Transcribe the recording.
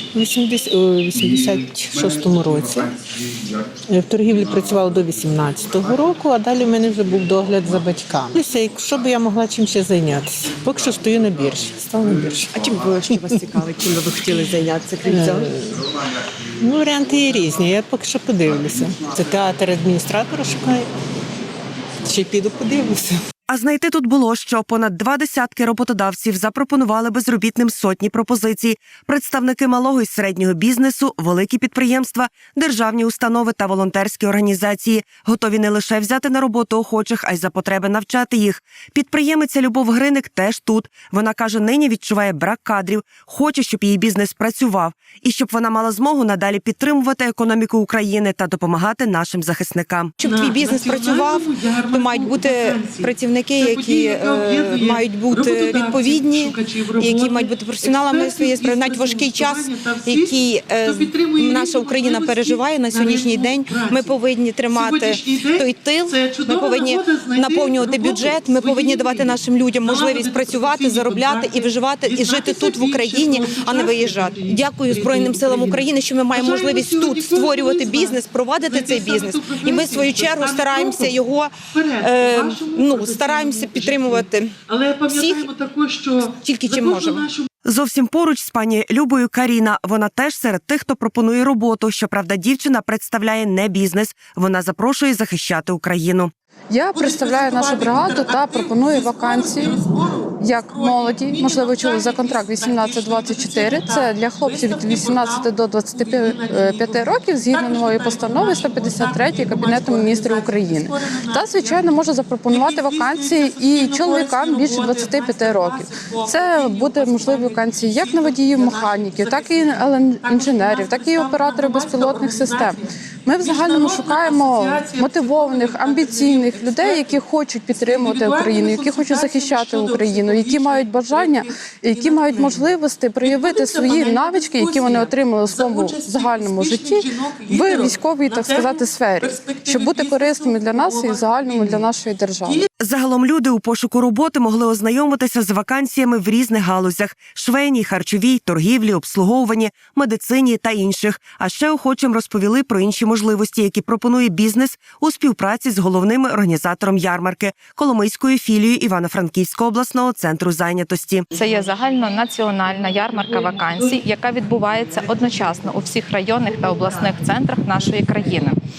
у 80 у 86-му році. В торгівлі працювала до 18-го року, а далі в мене вже був догляд за батьками. Якщо б я могла чим ще зайнятися, поки що стою на біржі. Стала на біржі. А чим ви що вас цікавить? Чим ви хотіли зайнятися крім цього? Ну, варіанти є різні. Я поки що подивлюся. Це театр адміністратора шукає. Ще піду подивлюся. А знайти тут було, що понад два десятки роботодавців запропонували безробітним сотні пропозицій. Представники малого і середнього бізнесу, великі підприємства, державні установи та волонтерські організації готові не лише взяти на роботу охочих, а й за потреби навчати їх. Підприємиця Любов Гриник теж тут. Вона каже, нині відчуває брак кадрів, хоче, щоб її бізнес працював, і щоб вона мала змогу надалі підтримувати економіку України та допомагати нашим захисникам. Щоб твій бізнес працював, то мають бути працівники, які е, мають бути відповідні, які мають бути професіоналами своєї справи. Навіть важкий час, який е, наша Україна переживає на сьогоднішній день. Ми повинні тримати той тил. Ми повинні наповнювати бюджет. Ми повинні давати нашим людям можливість працювати, заробляти і виживати, і жити тут в Україні, а не виїжджати. Дякую Збройним силам України, що ми маємо можливість тут створювати бізнес, провадити цей бізнес. І ми в свою чергу стараємося його е, ну стараємося підтримувати Але пам'ятаємо також, що тільки чим можемо. Зовсім поруч з пані Любою Каріна. Вона теж серед тих, хто пропонує роботу. Щоправда, дівчина представляє не бізнес. Вона запрошує захищати Україну. Я представляю нашу бригаду та пропоную вакансії як молоді, можливо, чули за контракт 18-24. Це для хлопців від 18 до 25 років згідно нової постанови 153 Кабінету міністрів України. Та звичайно можу запропонувати вакансії і чоловікам більше 25 років. Це буде можливі вакансії як на водіїв механіків, так і інженерів, так і операторів безпілотних систем. Ми в загальному шукаємо мотивованих, амбіційних людей, які хочуть підтримувати Україну, які хочуть захищати Україну, які мають бажання, які мають можливості проявити свої навички, які вони отримали у своєму загальному житті в військовій, так сказати, сфері, щоб бути корисними для нас і загальному для нашої держави. Загалом люди у пошуку роботи могли ознайомитися з вакансіями в різних галузях: швейній, харчовій, торгівлі, обслуговуванні, медицині та інших. А ще охочим розповіли про інші можливості, які пропонує бізнес у співпраці з головним організатором ярмарки Коломийською філією Івано-Франківського обласного центру зайнятості. Це є загальнонаціональна ярмарка вакансій, яка відбувається одночасно у всіх районних та обласних центрах нашої країни.